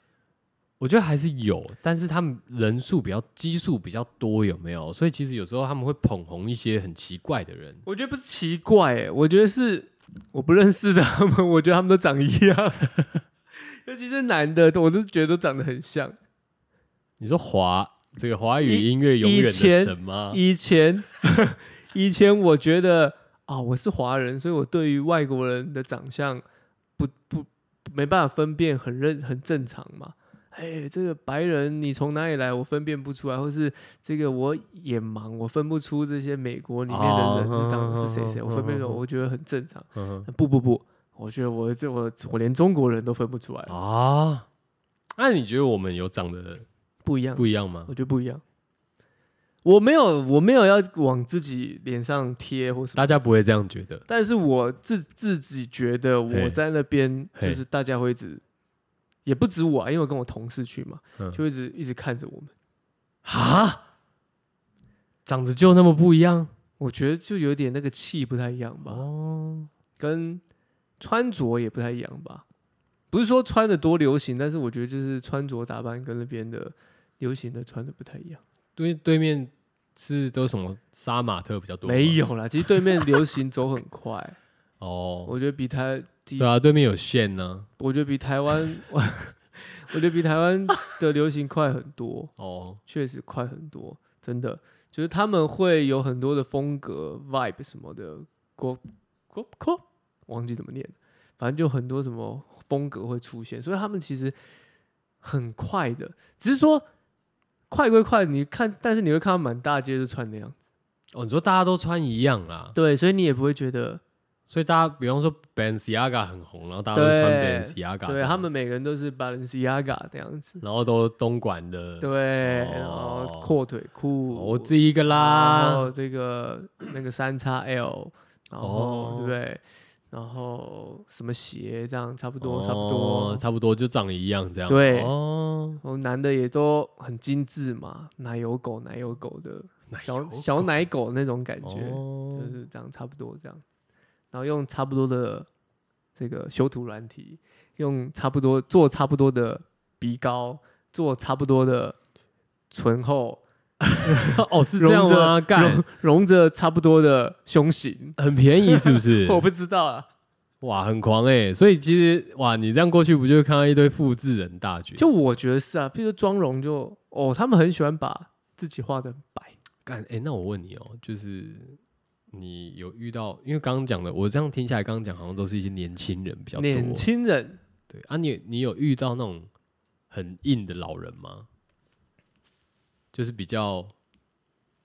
我觉得还是有，但是他们人数比较基数比较多，有没有？所以其实有时候他们会捧红一些很奇怪的人。我觉得不是奇怪、欸，我觉得是我不认识的 他们，我觉得他们都长一样， 尤其是男的，我都觉得都长得很像。你说华这个华语音乐永远的以前神吗？以前， 以前我觉得啊、我是华人，所以我对于外国人的长相不不没办法分辨，很认很正常嘛。哎，这个白人你从哪里来，我分辨不出来，或是这个我眼盲，我分不出这些美国里面的人哦是长得是谁谁，哼我分辨不出来，哼我觉得很正常。嗯不不不，我觉得我这我我连中国人都分不出来，啊，那你觉得我们有长得不一样，不一样吗我？觉得不一样。我没有，我没有要往自己脸上贴或什么。大家不会这样觉得但是我自自己觉得我嘿在那边嘿就是大家会一直，也不止我啊，因为我跟我同事去嘛，嗯就一直一直看着我们。啊？长得就那么不一样我觉得就有点那个气不太一样吧，哦？跟穿着也不太一样吧。不是说穿的多流行，但是我觉得就是穿着打扮跟那边的流行的穿的不太一样。对，对面是都什么杀马特比较多吗？没有啦，其实对面流行走很快， 哦，我觉得比台，对啊，对面有线呢、我觉得比台湾， 我觉得比台湾的流行快很多。哦，确实快很多，真的，就是他们会有很多的风格、vibe 什么的，国国国忘记怎么念，反正就很多什么风格会出现，所以他们其实很快的，只是说快归快，你看，但是你会看到满大街都穿那样，哦，你说大家都穿一样啦，对，所以你也不会觉得，所以大家比方说 Balenciaga 很红，然后大家都穿对 Balenciaga，这对样他们每个人都是 Balenciaga 那样子，然后都东莞的，对，哦然后阔腿裤，我自己一个然啦，后这个那个三叉 L，然后、哦对不对？然后什么鞋这样差不不多，差不多。哦差不多就长一样这样，对哦，然后男的也都很精致嘛，奶油狗、奶油狗的小小奶狗那种感觉，哦 就是这样，差不多这样。然后用差不多的这个修图软体，用差不多做差不多的鼻膏，做差不多的唇厚，哦，是这样吗？融着 干融融着差不多的胸型，很便宜是不是？ 我不知道啊。哇，很狂哎、所以其实哇，你这样过去不就会看到一堆复制人大军？就我觉得是啊，譬如说妆容就哦，他们很喜欢把自己画的白，干哎、那我问你哦、就是你有遇到，因为刚刚讲的，我这样听下来，刚刚讲好像都是一些年轻人比较多，年轻人对啊你，你有遇到那种很硬的老人吗？就是比较